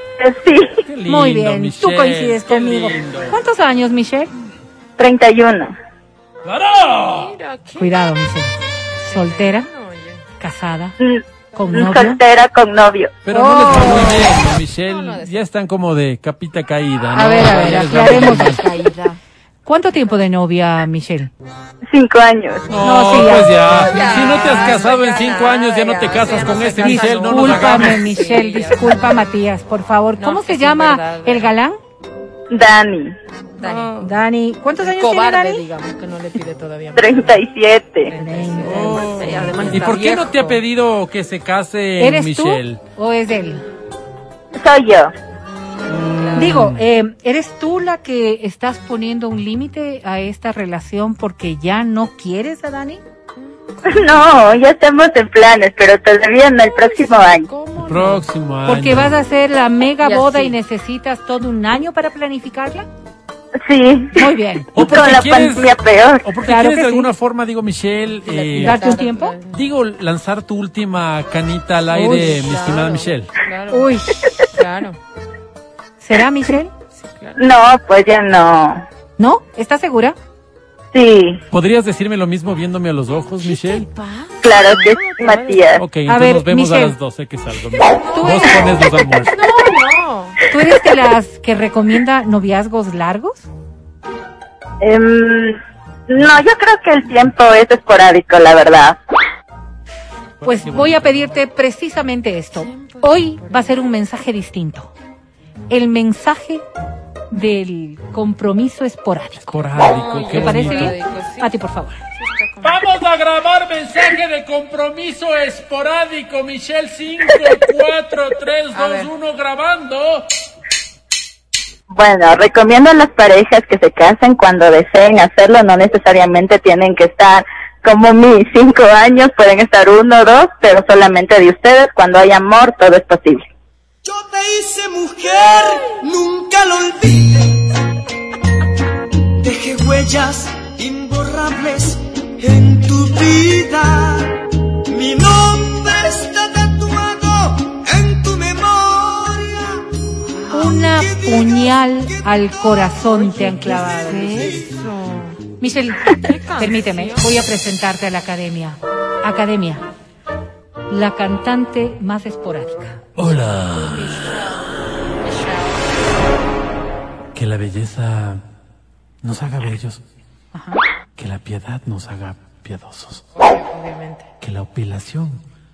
eh, sí, Qué Muy lindo, bien, tú Michelle, coincides qué conmigo. lindo. ¿Cuántos años, Michelle? 31. ¡Claro! Mira, qué Cuidado, Michelle. Soltera, bueno, oye. casada, Mm, con mm, novio. Soltera con novio. Pero no les va muy bien, a No, no Michelle. decía. Ya están como de capita caída. ¿no? A ver, a ver, Ya les va aclaremos muy bien. la caída. ¿Cuánto tiempo de novia, Michelle? Cinco años. No, No, sí, ya. pues ya. Ya, Si no te has casado en ya, cinco años, ya no te ya, casas ya con no se este casa, Michelle. No nos Discúlpame, Disculpame, hagamos. Michelle, Sí, ya. disculpa, Matías, por favor. No, ¿Cómo que se sí, llama verdad, el verdad. galán? Dani, Dani. Dani. ¿Cuántos años tiene Cobarde, Dani? digamos, que no le pide todavía. más. 37. Oh. Sí, además ¿Y está por qué no te ha viejo. pedido que se case ¿Eres Michelle? tú o es él? Soy yo. Digo, eh, ¿eres tú la que estás poniendo un límite a esta relación porque ya no quieres a Dani? No, ya estamos en planes, pero todavía no el próximo año. ¿Cómo no? Próximo año. Porque vas a hacer la mega Y boda así. y necesitas todo un año para planificarla. Sí. Muy bien. O Y porque con la quieres- pandemia peor. O porque Claro quieres que de sí. alguna forma, digo, Michelle, eh, ¿Darte un tiempo? digo, lanzar tu última canita al aire, mi estimada Michelle. Claro, Uy, claro. ¿será Michelle? No, pues ya no. ¿No? ¿Estás segura? Sí, ¿Podrías decirme lo mismo viéndome a los ojos, Michelle? claro que sí, Matías. Ah, Ok, entonces ver, nos vemos Michelle. a las 12 que salgo. Vos pones los almuerzos. No, no. ¿Tú eres de las que recomienda noviazgos largos? Em, no, yo creo que el tiempo es esporádico, la verdad. Pues voy a pedirte precisamente esto. Hoy va a ser un mensaje distinto. El mensaje del compromiso esporádico. Esporádico, qué ¿Te parece bonito. bien? A ti, por favor. Vamos a grabar mensaje de compromiso esporádico, Michelle 5, 4, 3, 2, 1, grabando. Bueno, recomiendo a las parejas que se casen cuando deseen hacerlo, no necesariamente tienen que estar como mí, cinco años, pueden estar uno o dos, pero solamente de ustedes, cuando hay amor todo es posible. Yo te hice mujer, nunca lo olvidé. Dejé huellas imborrables en tu vida. Mi nombre está tatuado en tu memoria. Una Aunque puñal digas que al no, corazón te han clavado. Eso. Michelle, permíteme, voy a presentarte a la academia. Academia, la cantante más esporádica. Hola. Que la belleza nos haga bellos. Que la piedad nos haga piadosos. Que la opilación